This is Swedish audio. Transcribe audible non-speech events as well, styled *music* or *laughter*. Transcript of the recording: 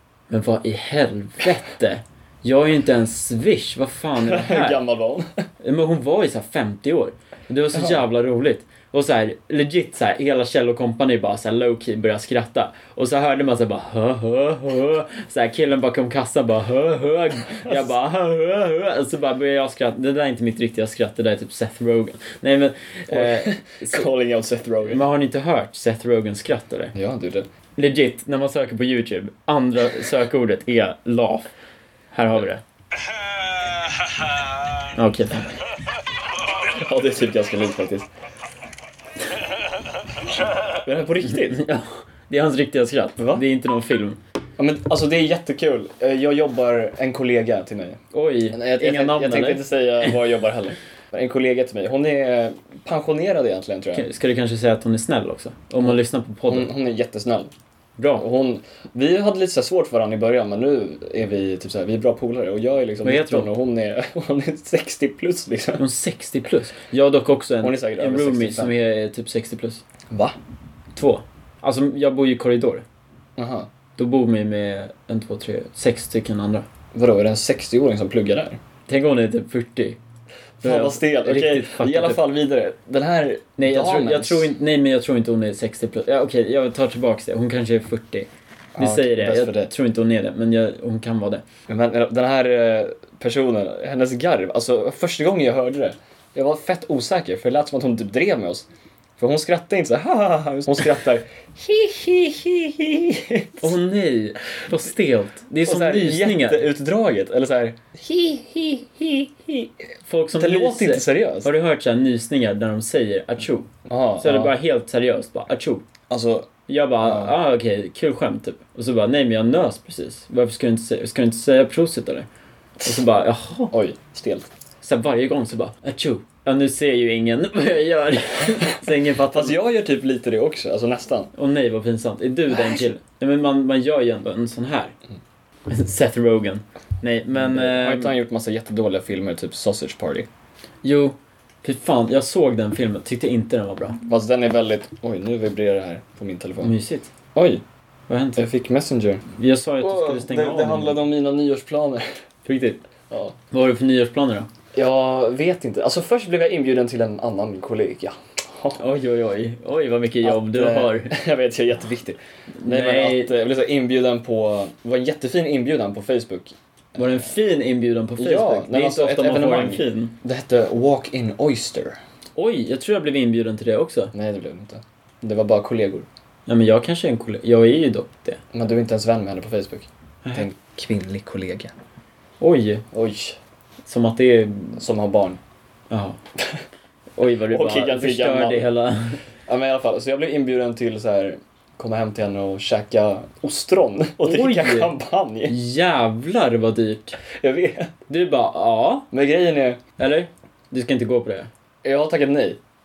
Men vad i helvete? Jag har ju inte ens swish, vad fan *laughs* är det Hur här? gammal *laughs* var hon? Men hon var ju såhär 50 år. Det var så jävla roligt. Och så här, legit så här, hela Kjell och kompani bara så här low key började skratta. Och så hörde man så här bara hö hö hö. Så här killen bakom kassan bara hö hö. Jag bara hö hö hö. Och så bara började jag skratta. Det där är inte mitt riktiga skratt, det där är typ Seth Rogen. Nej men, eh, så, Calling out Seth Rogen. men har ni inte hört Seth Rogans skratt eller? Ja, du det. Legit, när man söker på YouTube, andra sökordet är laugh. Här har vi det. Okej. Ja, det är typ ganska likt faktiskt. Men är på riktigt? Ja, det är hans riktiga skratt. Va? Det är inte någon film. Ja, men alltså det är jättekul. Eh, Jag jobbar, en kollega till mig. Oj, Nej, jag, inga jag, namn jag tänkte eller? inte säga var jag jobbar heller. Men En kollega till mig, hon är pensionerad egentligen tror jag. Ska du kanske säga att hon är snäll också? Om Mm. man lyssnar på podden. Hon, hon är jättesnäll. Och Bra. hon, vi hade lite så här svårt för varandra i början men nu är vi typ så här, vi är bra polare och jag är liksom Vad heter 19 och hon är, *laughs* hon är 60 plus liksom. Hon är 60 plus. Jag har dock också en, Hon är säkert en över roomie 65. som är eh, typ 60 plus. Va? Två. Alltså, jag bor ju i korridor. Aha. Då bor vi med en, två, tre, sex stycken andra. Vadå, är det en 60-åring som pluggar där? Tänk om hon är typ 40. Då är Fan jag vad stel, riktigt okej. fucked I alla up. fall vidare. Den här Nej, jag tror, damen- jag tror inte, nej, men jag tror inte hon är 60 plus. Ja, Okej, jag tar tillbaka det. Hon kanske är 40. Vi Ja, säger det. bäst för Jag dig. tror inte hon är det, men jag, hon kan vara det. Men den här eh, personen, hennes garv, alltså första gången jag hörde det, jag var fett osäker för det lät som att hon typ drev med oss. För hon skrattar inte så här, "Ha, ha, ha", hon skrattar hi hi hi hi. hi." Åh nej, vad stelt. Det är Och så som här nysningar. jätteutdraget, eller så här hi hi hi hi. Folk som Det nyser. låter inte seriöst. Har du hört såhär nysningar där de säger atjo? Ja, Så är det ja. bara helt seriöst, bara atjo. Alltså, Jag bara, ah okej, kul skämt typ. Och så bara, nej men jag nös precis. Varför ska du inte säga, ska du inte säga prosit eller? Och så bara, jaha. oj, stelt. Så här, varje gång så bara, atjo. Ja nu ser ju ingen *laughs* vad jag gör. så ingen fattar. Fast jag gör typ lite det också, alltså nästan. Åh nej vad pinsamt. Är du den killen? Nej men man, man gör ju ändå en sån här. *laughs* Mm. Seth Rogen. Nej men... Har ehm, inte han gjort massa jättedåliga filmer, typ Sausage Party? jo. Fy fan, jag såg den filmen. Tyckte inte den var bra. Fast den är väldigt, oj nu vibrerar det här på min telefon. Mysigt. Oj, Vad har hänt? jag fick Messenger. Jag sa ju att du Åh, skulle stänga av det den. handlade om mina nyårsplaner. På riktigt? Ja. Vad har du för nyårsplaner då? Jag vet inte. Alltså först blev jag inbjuden till en annan kollega. Oj, oj, oj. Oj, vad mycket jobb Att, du eh, har. *laughs* jag vet, jag är jätteviktig. Nej, Nej. men att eh, jag blev så här inbjuden på, det var en jättefin inbjudan på Facebook. Var det en fin inbjudan på Facebook? Ja, nej, det är alltså, inte ett ofta man får en evenemang. fin. Det hette Walk In Oyster. Oj, jag tror jag blev inbjuden till det också. Nej, det blev det inte. Det var bara kollegor. Nej, men jag kanske är en kollega. Jag är ju dock det. Men du är inte ens vän med henne på Facebook. Det Nej. är en kvinnlig kollega. Oj, Oj, som att det är... som har barn. *laughs* Ja. Oj, vad du Okej, bara ganska förstörde gammal. hela... *laughs* Ja, men i alla fall. Så jag blev inbjuden till så här komma hem till henne och käka ostron och Oj. dricka champagne. Jävlar vad dyrt. Jag vet. Du bara, ja. Men grejen är, Eller? Du ska inte gå på det. jag har tackat nej.